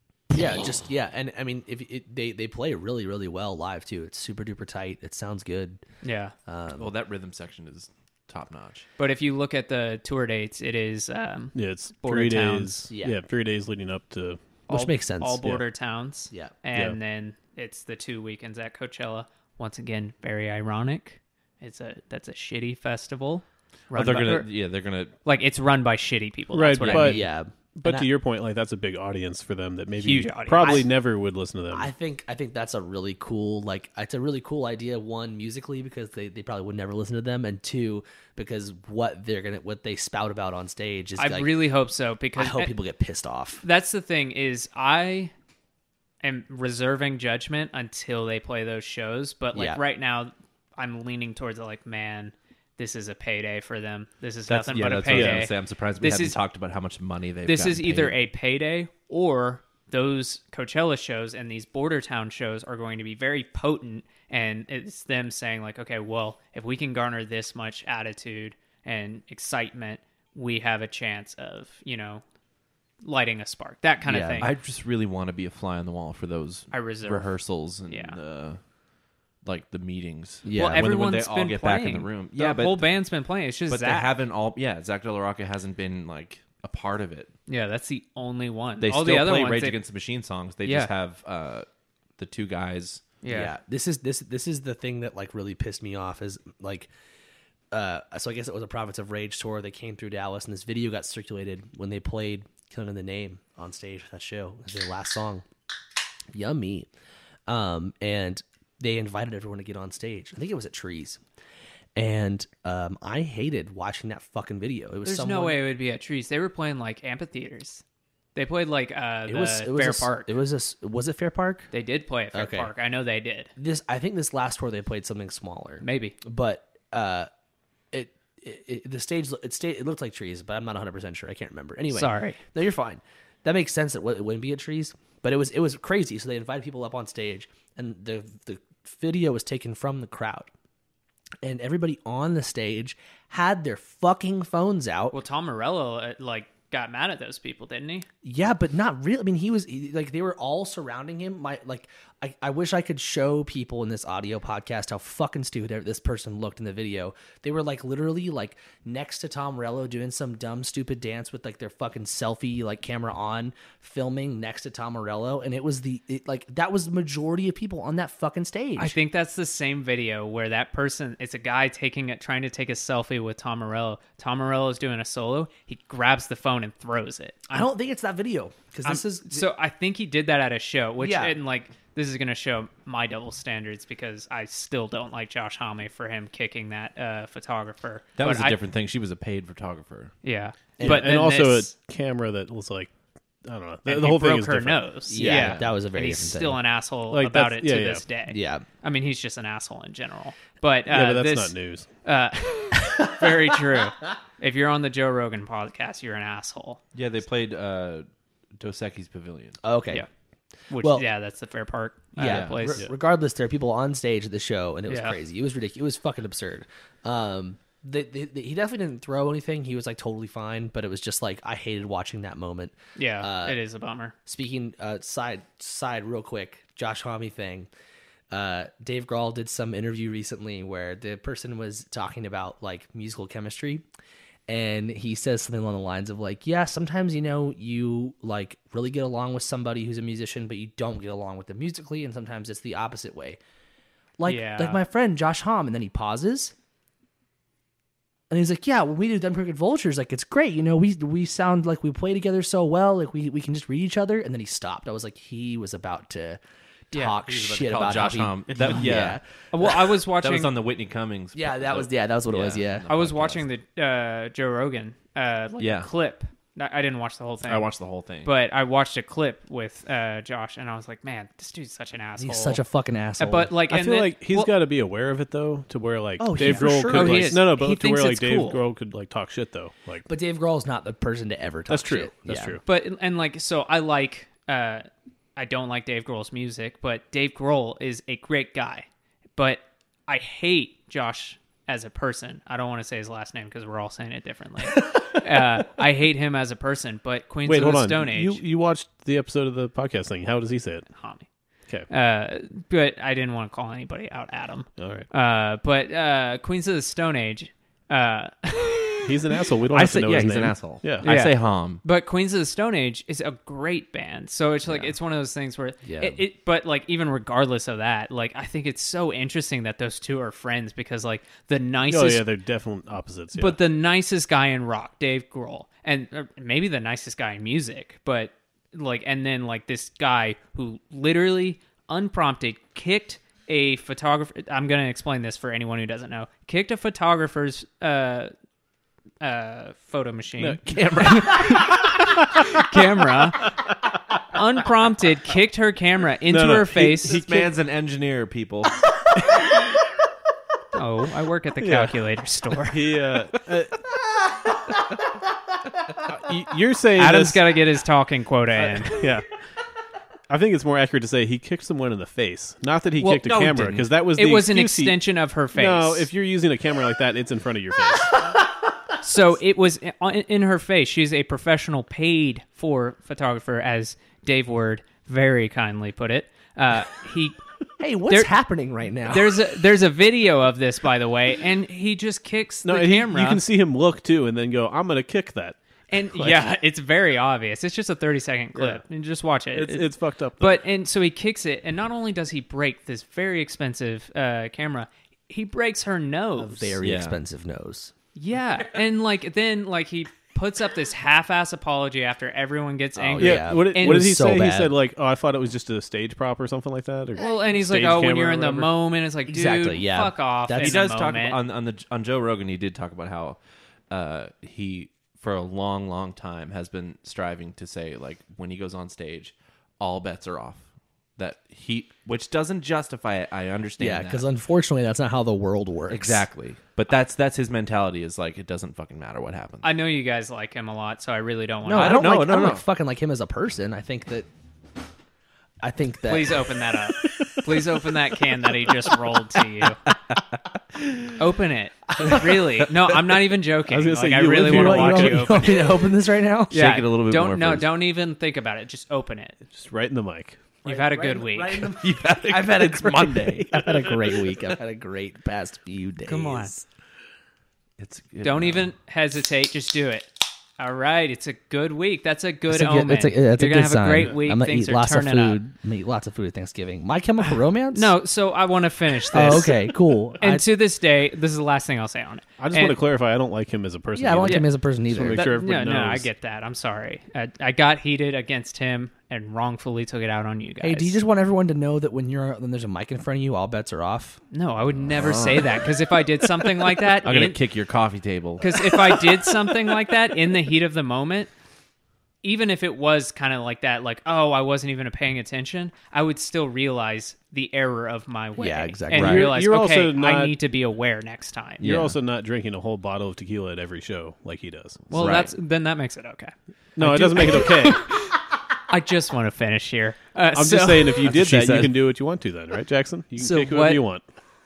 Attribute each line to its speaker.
Speaker 1: yeah, just yeah, and I mean, if it, they they play really really well live too. It's super duper tight. It sounds good.
Speaker 2: yeah.
Speaker 3: well that rhythm section is top notch
Speaker 2: But if you look at the tour dates, it is um,
Speaker 4: yeah, it's
Speaker 2: border
Speaker 4: three
Speaker 2: towns,
Speaker 4: days.
Speaker 1: yeah.
Speaker 4: Yeah. three days leading up to.
Speaker 1: Which makes sense,
Speaker 2: All
Speaker 1: yeah.
Speaker 2: border towns.
Speaker 1: Yeah.
Speaker 2: And
Speaker 4: Yeah.
Speaker 2: then it's the two weekends at Coachella. Once again, very ironic. It's a that's a shitty festival.
Speaker 3: oh,
Speaker 2: Run
Speaker 3: they're
Speaker 2: by-
Speaker 3: gonna yeah they're gonna
Speaker 2: like it's run by shitty people.
Speaker 4: Right,
Speaker 2: That's what I
Speaker 4: but-
Speaker 2: mean.
Speaker 1: yeah,
Speaker 4: But
Speaker 1: And
Speaker 4: to
Speaker 1: I-
Speaker 4: your point, like that's a big audience for them that maybe
Speaker 2: Huge audience.
Speaker 4: probably never would listen to them.
Speaker 1: I think I think that's a really cool like it's a really cool idea one musically because they, they probably would never listen to them and two because what they're gonna what they spout about on stage is
Speaker 2: I
Speaker 1: like
Speaker 2: really hope so
Speaker 1: I
Speaker 2: because
Speaker 1: hope people get pissed off.
Speaker 2: that's the thing is I am reserving judgment until they play those shows. But like
Speaker 1: Yeah.
Speaker 2: right now, I'm leaning towards like, man, this is a payday for them. This is
Speaker 3: that's
Speaker 2: nothing
Speaker 3: yeah
Speaker 2: but
Speaker 3: that's
Speaker 2: a
Speaker 3: what i was
Speaker 2: payday.
Speaker 3: gonna say i'm surprised we
Speaker 2: This
Speaker 3: haven't
Speaker 2: is-
Speaker 3: talked about how much money they've
Speaker 2: this is
Speaker 3: gotten
Speaker 2: either
Speaker 3: paid.
Speaker 2: a payday or those Coachella shows and these border town shows are going to be very potent and it's them saying like okay well if we can garner this much attitude and excitement we have a chance of you know lighting a spark that kind of thing
Speaker 3: I just really want to be a fly on the wall for those
Speaker 2: I reserve.
Speaker 3: rehearsals and
Speaker 2: Yeah.
Speaker 3: the like the meetings.
Speaker 1: Yeah. When-
Speaker 2: well
Speaker 3: when they
Speaker 2: everyone's been
Speaker 3: all get
Speaker 2: playing.
Speaker 3: back in the room.
Speaker 2: The
Speaker 3: Yeah, but-
Speaker 2: whole band's been playing it's just
Speaker 3: But
Speaker 2: Zach.
Speaker 3: they haven't all. Yeah, Zach De La Rocca hasn't been like a part of it.
Speaker 2: yeah that's the only one
Speaker 3: They
Speaker 2: all
Speaker 3: still
Speaker 2: the other
Speaker 3: play
Speaker 2: ones
Speaker 3: Rage
Speaker 2: they-
Speaker 3: Against the Machine songs. They
Speaker 2: Yeah.
Speaker 3: just have uh, the two guys.
Speaker 2: yeah.
Speaker 1: this is this this is the thing that like really pissed me off is like uh so i guess it was a prophets of rage tour they came through dallas and this video got circulated when they played killing in the name on stage for that show it was their last song yummy um and they invited everyone to get on stage i think it was at trees and um i hated watching that fucking video it was
Speaker 2: there's
Speaker 1: someone,
Speaker 2: no way it would be at trees they were playing like amphitheaters they played like uh
Speaker 1: it was
Speaker 2: the
Speaker 1: it was
Speaker 2: Bear
Speaker 1: a,
Speaker 2: park
Speaker 1: it was a s- was it fair park
Speaker 2: They did play at Fair
Speaker 1: Okay.
Speaker 2: Park. I know they did.
Speaker 1: this i think this last tour they played something smaller
Speaker 2: Maybe.
Speaker 1: but uh it, it, it the stage it stayed it looked like trees but i'm not 100% sure i can't remember anyway
Speaker 2: Sorry.
Speaker 1: no you're fine that makes sense that it wouldn't be at trees but it was it was crazy so they invited people up on stage and the the video was taken from the crowd and everybody on the stage had their fucking phones out
Speaker 2: Well, Tom Morello uh, like got mad at those people, didn't he?
Speaker 1: yeah, but not really. I mean, he was he- like they were all surrounding him. My like, I, I wish I could show people in this audio podcast how fucking stupid this person looked in the video. They were like literally like next to Tom Morello doing some dumb stupid dance with like their fucking selfie like camera on, filming next to Tom Morello, and it was the it, like that was the majority of people on that fucking stage.
Speaker 2: I think that's the same video where that person, it's a guy taking it, trying to take a selfie with Tom Morello. Tom Morello is doing a solo. He grabs the phone and throws it.
Speaker 1: I don't think it's that video because this is
Speaker 2: so I think he did that at a show, which
Speaker 1: Yeah.
Speaker 2: and like this is gonna show my double standards because I still don't like Josh Homme for him kicking that uh, photographer.
Speaker 3: That
Speaker 2: But
Speaker 3: was a
Speaker 2: I-
Speaker 3: different thing. She was a paid photographer.
Speaker 2: Yeah, but
Speaker 4: and
Speaker 2: then
Speaker 4: also
Speaker 2: this-
Speaker 4: a camera that was like I don't know. The,
Speaker 2: and
Speaker 4: the
Speaker 2: he
Speaker 4: whole thing
Speaker 2: broke
Speaker 4: is
Speaker 2: her
Speaker 4: different.
Speaker 2: nose.
Speaker 1: Yeah, that was a very
Speaker 2: And he's
Speaker 1: different
Speaker 2: still
Speaker 1: thing.
Speaker 2: an asshole
Speaker 4: Like,
Speaker 2: about it
Speaker 4: that's-
Speaker 2: to
Speaker 4: yeah, yeah.
Speaker 2: this day.
Speaker 1: yeah.
Speaker 2: I mean, he's just an asshole in general. But, uh,
Speaker 4: Yeah, but that's
Speaker 2: this,
Speaker 4: not news.
Speaker 2: very true. If you're on the Joe Rogan podcast, you're an asshole.
Speaker 3: Yeah, they played uh, Dos Equis Pavilion.
Speaker 1: Okay,
Speaker 2: Yeah. Which
Speaker 1: Well-
Speaker 2: yeah, that's the fair park. Uh,
Speaker 1: yeah,
Speaker 2: place.
Speaker 1: re- regardless, there are people on stage at the show, and it was
Speaker 2: Yeah.
Speaker 1: crazy. It was ridiculous. It was fucking absurd. Um, they, they, they- he definitely didn't throw anything. He was like totally fine, but it was just like I hated watching that moment.
Speaker 2: Yeah,
Speaker 1: uh,
Speaker 2: it is a bummer.
Speaker 1: Speaking uh, side side real quick, Josh Homme thing. Uh, Dave Grohl did some interview recently where the person was talking about like musical chemistry, and he says something along the lines of like, "Yeah, sometimes you know you like really get along with somebody who's a musician, but you don't get along with them musically, and sometimes it's the opposite way." Like
Speaker 2: Yeah.
Speaker 1: like my friend Josh Hom, and then he pauses. And he's like, "Yeah, when we do Dunkirk and Vultures, like it's great. You know, we we sound like we play together so well. Like we we can just read each other." And then he stopped. I was like, he was about to
Speaker 2: Yeah,
Speaker 1: talk
Speaker 3: He was about to
Speaker 1: shit
Speaker 3: call
Speaker 1: about
Speaker 3: Josh
Speaker 1: how he-
Speaker 3: Hom. That- yeah.
Speaker 2: Well, I was
Speaker 3: That
Speaker 2: watching.
Speaker 3: was on the Whitney Cummings.
Speaker 1: Yeah, that was yeah, that was what it was. Yeah,
Speaker 2: I was watching the uh, Joe Rogan uh, like
Speaker 3: Yeah.
Speaker 2: clip. Not- I didn't watch the whole thing.
Speaker 3: I watched the whole thing.
Speaker 2: but I watched a clip with uh, Josh, and I was like, "Man, this dude's such an asshole."
Speaker 1: he's such a fucking asshole.
Speaker 2: But like,
Speaker 4: I
Speaker 2: and
Speaker 4: feel
Speaker 2: then-
Speaker 4: like he's
Speaker 2: well,
Speaker 4: got to be aware of it though, to where like
Speaker 1: Oh, he
Speaker 4: Dave
Speaker 1: for
Speaker 4: Grohl
Speaker 1: sure
Speaker 4: could
Speaker 1: is.
Speaker 4: like,
Speaker 1: He
Speaker 4: no no, but
Speaker 1: thinks
Speaker 4: to where
Speaker 1: it's
Speaker 4: like Dave
Speaker 1: cool.
Speaker 4: Grohl could like talk shit though, like
Speaker 1: but Dave Grohl's not the person to ever talk.
Speaker 4: that's true,
Speaker 1: shit.
Speaker 4: that's
Speaker 1: Yeah.
Speaker 4: true.
Speaker 2: But and like so, I like uh, I don't like Dave Grohl's music, but Dave Grohl is a great guy. But I hate Josh as a person. I don't want to say his last name because we're all saying it differently. uh, I hate him as a person. But Queens
Speaker 4: Wait,
Speaker 2: of
Speaker 4: hold
Speaker 2: the
Speaker 4: on.
Speaker 2: Stone Age,
Speaker 4: You you watched the episode of the podcast thing? How does he say it?
Speaker 2: Tommy.
Speaker 4: Okay,
Speaker 2: Uh, but I didn't want to call anybody out, Adam.
Speaker 4: all right.
Speaker 2: Uh, but uh, Queens of the Stone Age. Uh,
Speaker 4: He's an asshole. We don't
Speaker 3: I
Speaker 4: have
Speaker 3: say
Speaker 4: to know
Speaker 3: yeah,
Speaker 4: his
Speaker 3: he's
Speaker 4: name.
Speaker 3: an asshole.
Speaker 4: Yeah.
Speaker 3: I
Speaker 2: Yeah.
Speaker 3: say Hom.
Speaker 2: But Queens of the Stone Age is a great band, so it's like it's one of those things where
Speaker 1: Yeah.
Speaker 2: it, it. But like even regardless of that, like I think it's so interesting that those two are friends because like the nicest,
Speaker 4: Oh yeah, they're definitely opposites. Yeah.
Speaker 2: but the nicest guy in rock, Dave Grohl, and or maybe the nicest guy in music, but like and then like this guy who literally unprompted kicked a photographer. I'm gonna explain this for anyone who doesn't know. Kicked a photographer's uh uh photo machine
Speaker 3: Camera.
Speaker 2: camera, unprompted, kicked her camera into
Speaker 4: no,
Speaker 2: her
Speaker 4: he-
Speaker 2: face.
Speaker 3: this man's an engineer, people.
Speaker 2: oh, I work at the calculator store.
Speaker 4: he, uh, uh, y- you're saying
Speaker 2: Adam's
Speaker 4: this-
Speaker 2: got to get his talking quota in.
Speaker 4: yeah. I think it's more accurate to say he kicked someone in the face. Not that he
Speaker 2: Well,
Speaker 4: kicked a
Speaker 2: no, he
Speaker 4: camera,
Speaker 3: didn't.
Speaker 4: because that was
Speaker 2: It
Speaker 4: the
Speaker 2: was an
Speaker 4: excuse he-
Speaker 2: extension of her face.
Speaker 4: No, if you're using a camera like that, it's in front of your face.
Speaker 2: so it was in, in her face. She's a professional paid for photographer, as Dave Word very kindly put it. Uh, he
Speaker 1: Hey, what's
Speaker 2: There-
Speaker 1: happening right now?
Speaker 2: there's a there's a video of this by the way, and he just kicks
Speaker 4: No,
Speaker 2: the
Speaker 4: he-
Speaker 2: camera.
Speaker 4: you can see him look too, and then go, "I'm gonna kick that."
Speaker 2: and yeah, it's very obvious. It's just a 30 second clip, and just watch it.
Speaker 4: It's
Speaker 2: It-
Speaker 4: it's fucked up. though.
Speaker 2: But and so he kicks it, and not only does he break this very expensive uh, camera, he breaks her nose.
Speaker 1: very
Speaker 3: Yeah.
Speaker 1: expensive nose.
Speaker 2: Yeah, and like then like he puts up this half-ass apology after everyone gets angry.
Speaker 4: yeah,
Speaker 1: yeah,
Speaker 4: what, did-
Speaker 2: and
Speaker 4: what
Speaker 2: it was
Speaker 4: did he
Speaker 1: so
Speaker 4: say? He
Speaker 1: bad.
Speaker 4: said like, "Oh, I thought it was just a stage prop or something like that." Or,
Speaker 2: Well, and he's like,
Speaker 4: Stage
Speaker 2: "Oh, when
Speaker 4: camera
Speaker 2: you're
Speaker 4: or
Speaker 2: in the
Speaker 4: whatever.
Speaker 2: moment, it's like, dude,
Speaker 1: Exactly, yeah.
Speaker 2: fuck off."
Speaker 1: That's-
Speaker 3: he
Speaker 2: in the
Speaker 3: does talk
Speaker 2: moment.
Speaker 3: on on the on Joe Rogan. He did talk about how uh, he for a long, long time has been striving to say like when he goes on stage, all bets are off. That he, which doesn't justify it. I understand.
Speaker 1: Yeah,
Speaker 3: that.
Speaker 1: because unfortunately, that's not how the world works.
Speaker 3: exactly. But that's that's his mentality. Is like it doesn't fucking matter what happens.
Speaker 2: I know you guys like him a lot, so I really don't want
Speaker 1: No,
Speaker 2: to.
Speaker 1: I
Speaker 3: don't
Speaker 1: don't,
Speaker 3: know,
Speaker 1: Like,
Speaker 3: no,
Speaker 1: I don't
Speaker 3: no.
Speaker 1: like fucking like him as a person. I think that. I think that.
Speaker 2: Please open that up. Please open that can that he just rolled to you. Open it. Really? No, I'm not even joking.
Speaker 4: I was gonna say,
Speaker 2: like, I
Speaker 4: you
Speaker 2: really
Speaker 4: live here.
Speaker 2: want
Speaker 1: you,
Speaker 2: to
Speaker 1: want,
Speaker 2: watch
Speaker 1: you,
Speaker 2: you
Speaker 1: want, you
Speaker 2: open
Speaker 1: want me to open this right now?
Speaker 3: Shake it a little bit
Speaker 2: don't,
Speaker 3: more
Speaker 2: No,
Speaker 3: first.
Speaker 2: don't even think about it. Just open it.
Speaker 4: just right in the mic.
Speaker 2: You've had a good week.
Speaker 1: I've had a great, Monday. I've had a great week. I've had a great past few days.
Speaker 2: Come on.
Speaker 3: It's
Speaker 2: Don't even hesitate. Just do it. All right, it's a good week. That's a good
Speaker 1: It's a
Speaker 2: omen.
Speaker 1: good, it's a, it's
Speaker 2: You're
Speaker 1: a
Speaker 2: gonna
Speaker 1: good
Speaker 2: have
Speaker 1: sign.
Speaker 2: a great week.
Speaker 1: I'm gonna
Speaker 2: Things
Speaker 1: eat
Speaker 2: are
Speaker 1: lots of
Speaker 2: turning
Speaker 1: food.
Speaker 2: up.
Speaker 1: I'm gonna eat lots of food at Thanksgiving. My Chemical Romance.
Speaker 2: No, so I want to finish this.
Speaker 1: Oh, okay. Cool.
Speaker 2: And
Speaker 1: I,
Speaker 2: to this day, this is the last thing I'll say on it.
Speaker 4: I just
Speaker 2: And-
Speaker 4: want to clarify. I don't like him as a person.
Speaker 1: yeah, I don't like
Speaker 4: either.
Speaker 1: him as a person
Speaker 4: wanna
Speaker 1: either.
Speaker 4: make sure
Speaker 2: no,
Speaker 4: everybody
Speaker 2: no, I
Speaker 4: knows.
Speaker 2: get that. I'm sorry. I, I got heated against him and wrongfully took it out on you guys.
Speaker 1: Hey, do you just want everyone to know that when you're when there's a mic in front of you, all bets are off?
Speaker 2: No, I would never say that because if I did something like that,
Speaker 3: I'm gonna
Speaker 2: in-
Speaker 3: kick your coffee table.
Speaker 2: Because if I did something like that in the heat of the moment, even if it was kind of like that, like, oh, I wasn't even paying attention, I would still realize the error of my way.
Speaker 1: Yeah, exactly.
Speaker 2: And
Speaker 1: Right.
Speaker 2: realize,
Speaker 4: You're- you're
Speaker 2: okay,
Speaker 4: also
Speaker 2: I
Speaker 4: not-
Speaker 2: need to be aware next time.
Speaker 4: You're
Speaker 3: Yeah.
Speaker 4: also not drinking a whole bottle of tequila at every show like he does.
Speaker 2: Well,
Speaker 3: Right.
Speaker 2: that's then that makes it okay.
Speaker 4: no, it doesn't make it okay.
Speaker 2: I just want to finish here. Uh,
Speaker 4: I'm
Speaker 2: so-
Speaker 4: just saying, if you did
Speaker 3: what she
Speaker 4: that, you
Speaker 3: said.
Speaker 4: can do what you want to, then, right, Jackson? You can
Speaker 2: So
Speaker 4: kick whoever
Speaker 2: what-
Speaker 4: you want.